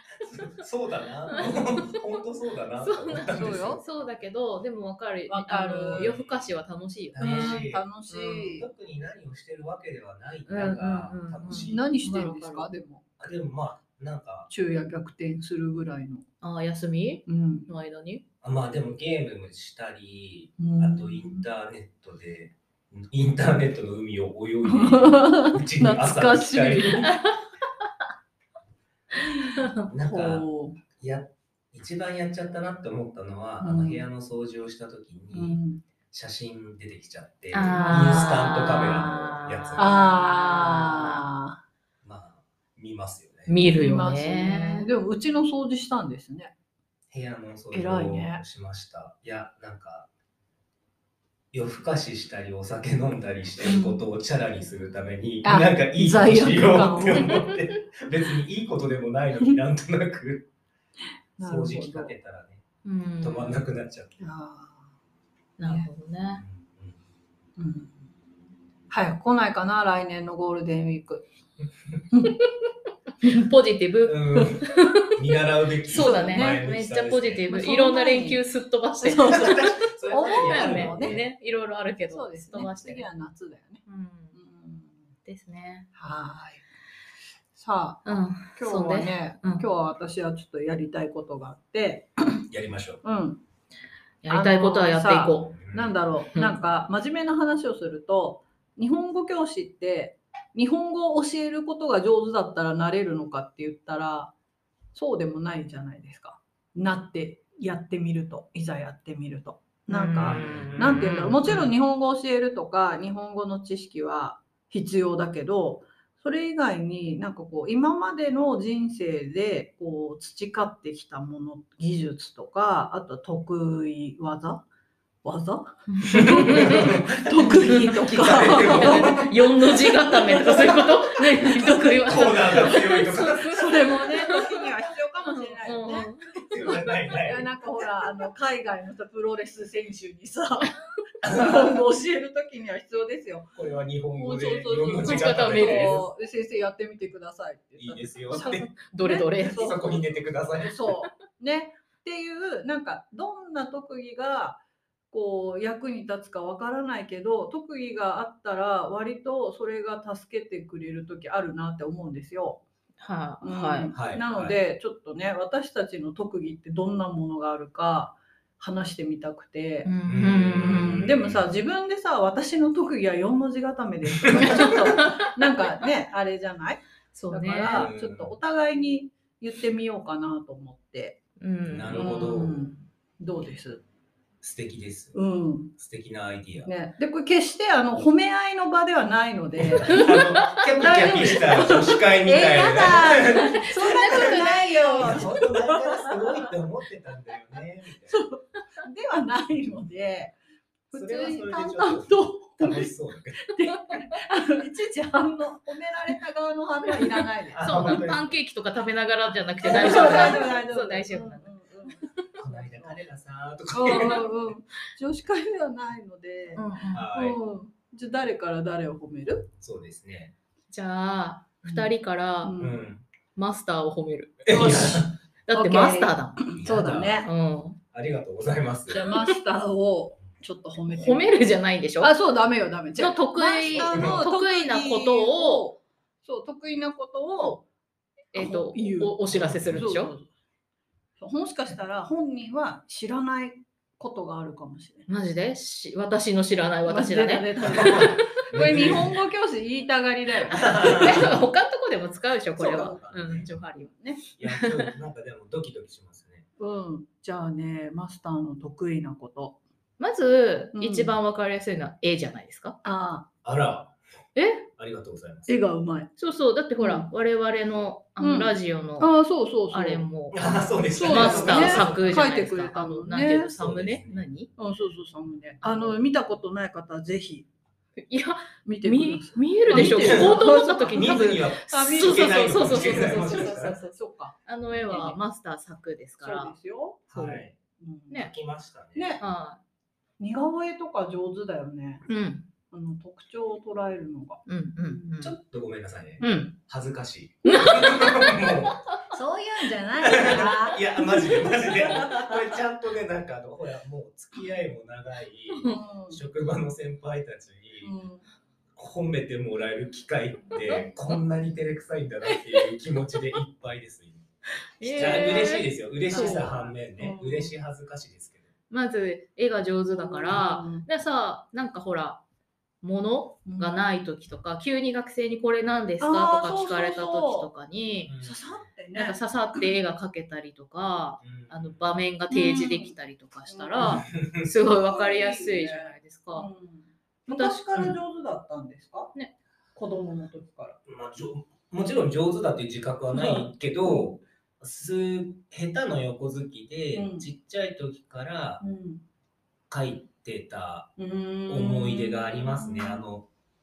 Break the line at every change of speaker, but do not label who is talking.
そうだ な、本当そうだなと思ったんですよ。
そうだけど、でもわかる。
わかる
あの夜更かしは楽しいよね。
楽しい
ね楽しい。
特に何をしてるわけではないんだが、
うんうんうんうん
楽しい。
何してるんです
わ
か
か
でも。
あでもまあ、なんか、
昼夜逆転するぐらいの。
あー休み
うん。
の間に
あまあでもゲームもしたり、
うん
あとインターネットで、インターネットの海を泳いで、うちに朝
懐か
が
し
来
い
たり。なんか、
こ
や一番やっちゃったなって思ったのは、
うん
あの部屋の掃除をした時
う。う
に
ん
写真出てきちゃって、インス
あ
ー
タントカメラのやつ。
あ
まあ、見ますよね。
見
あ。
る
い
よ
ます
ね
ね。。でもうちの掃除したんですね。
部屋の掃
偉い
除
ね
をしました。いや、なんか、夜更かししたり、お酒飲んだりしてることをチャラにするために、
あ
なんかいいことしようって思って、別にいいことでもないのになんとなく、
な
掃
るほど
除機かけたらね、
うん
止まんなくなっちゃって。
ああ。
なるほどね。
うん早く来ないかな、来年のゴールデンウィーク。
ポジティブ。
うん、うん見習うべき。
そうだね
前。の
めっ
日
ち
さんです
ゃポジティ
まあ
ブ。
その
いろんな連休すっ飛ばして。
そうそう
それは
思う
や
よ
る
ね
ね。いろいろあるけど。
そうです
すっ飛
ね
ば。して
次
ね。
は夏だよね。
うん
うん
ですね。
はーい。さあ、
うん。
今日はね、
そうねうん
今日は私はちょっとやりたいことがあって、
やりましょう。
うん、
やりたいことはやっていこ
なんだろう、
うん
なんか真面目な話をすると、日本語教師って日本語を教えることが上手だったらなれるのかって言ったら、そうでもないじゃないですか。なってやってみると、いざやってみると。
う。
なんか、
うん
なんていうんだろう、もちろん
に
日本語を教えるとか、日本語の知識は必要だけど、それ以外になんかこう、今までの人生でこう培ってきたもの、技術とか、あとは得意技技得意と
聞かれて
か、
4の字固めとかそういうことね、得意
コ
は。
ーナーが強いとか。
それもね、時には必要かもしれないよね。
ないない
や
い
なんかほらあの海外のさプロレス選手にさ日本語を教える時には必要ですよ。
これは日本語で
そうそうそう
いろんな時間が
そう
出
メール
て
で
る
す
こう先生やってみてくださいって
い
言
い
った
ですよって、
どれどれ。
そう
そこに出てください。
そうねっていうなんかどんな特技がこう役に立つかわからないけど特技があったら割とそれが助けてくれる時あるなって思うんですよ。
は
うん
い。はい。
はい
なので、ちょっとね私たちの特技ってどんなものがあるか話してみたくて
う、ん
ん
でもさ自分でさ私の特技は4文字固めですと かちょっとなんかねあれじゃない
そ
だ
う
か
ね。
ら
うん
ちょっとお互いに言ってみようかなと思って
うん
なるほど
うんどうです
素敵です。
うん
素敵なアイディア。
ねでこれ決してあの褒め合いの場ではないので
あのキャピキャピした女子会みたいな。
えーやだそんなことないよ
いや本当前からすごいって思ってたんだよね。みたいな
ではないので普
そ
通
れはそれ
に
でちょっと
淡々と。
楽しそうだけど。
あ のいちいち反応褒められた側の反応はいらないです。
あ
そう
本当に
パンケーキとか食べながらじゃなくて
そう
大丈夫
大丈夫大
だよ
丈夫
そう大丈夫なんだ
この間彼がさとか。
うんうんうんうん女子会ではないので、
はい。
うんじゃあ誰から誰を褒める？
そうですね。
じゃあ2人から
うん
うん。
マスターを褒める。
よし。
だって
OK
マスターだ
そうだね。
もん。うん
ありがとうございます。
じゃあマスターをちょっと褒めて。
褒めるじゃないでしょ
あそうダメよダメ。
の得意
マスターの
得意なことを
そう得意なことを
えっと
言う
おお知らせするでし
そう
ょ
そうそうもしかしたら本人は知らないことがあるかもしれない。
マジでし私の知らない私だね。
出た出たこれ日本語教師言いたがりだよね。
他のとこでも使うでしょこれは
そう。か
うんジョハリは。
ね。
いや、今日なんかでもドキドキしますね。
うん。じゃあね、マスターの得意なこと。
まず
うん
一番わかりやすいのは絵じゃないですか。
ああ、
あら。
え
ありがとうございます。
絵がうまい。
そうそうだってほ
うん
ら我々のあ
う
の
ん
ラジオの
ああ、そうそうそう。
あれも。
あ、そうでし
そうだよ
マ
マ
ね
ス
ス
タ
タ
ー
ー
作じゃないです
書いてくれた
か。
のね
なんていうのサ
そ
ムネ
うですね
何
うん、そうそう、サムネ。あの、見たことない方はぜひ
いや、
見てくだ
見
さい。
見えるでしょ。
あ
こ
見てる
うと思った時に多
見ず
分
に、は
あ見
そ
聞
うそ
け
う
ない
そ
の
う
かも
そう
し
そう
れない。
そう
もし
そ
かし
う
たら
そう
そうか。
あの絵はマスター作ですか
そう
ら。
ですよ。
そう
はい。
うん
ね
来ましたね。
ね。
は
似顔絵とか上手だよね。
い。うん。
あの特徴を捉えるのが。
うんうんうん。
ちょっとごめんなさいね。
うん。
恥ずかしい。もう
そういうんじゃないから。
いや、マジで、マジで。これちゃんとね、なんかあの、ほら、もう付き合いも長い、職場の先輩たちに褒めてもらえる機会って、こんなに照れくさいんだなっていう気持ちでいっぱいです、今。
えー
じゃあ嬉しいですよ。嬉しさ反面ね。
うん
嬉しい恥ずかしいですけど。
まず絵が上手だから、
うん
でさ、なんかほら、ものがない時とか、急に学生にこれ何です
あ
か
ー
とか
そうそうそう
聞かれた時とかに、
刺さって
なん
ね
か。刺さって絵が描けたりとか、
うん
あの場面が提示できたりとかしたら、すごいわかりやすいじゃないですか。
うん昔から上手だったんですか、
ね
子供の時から。
まあ、じょもちろん上手だっていう自覚はないけど、す下手の横好きで、
うん
ちっちゃい時から書いてた
うん
思い出がありますね。あの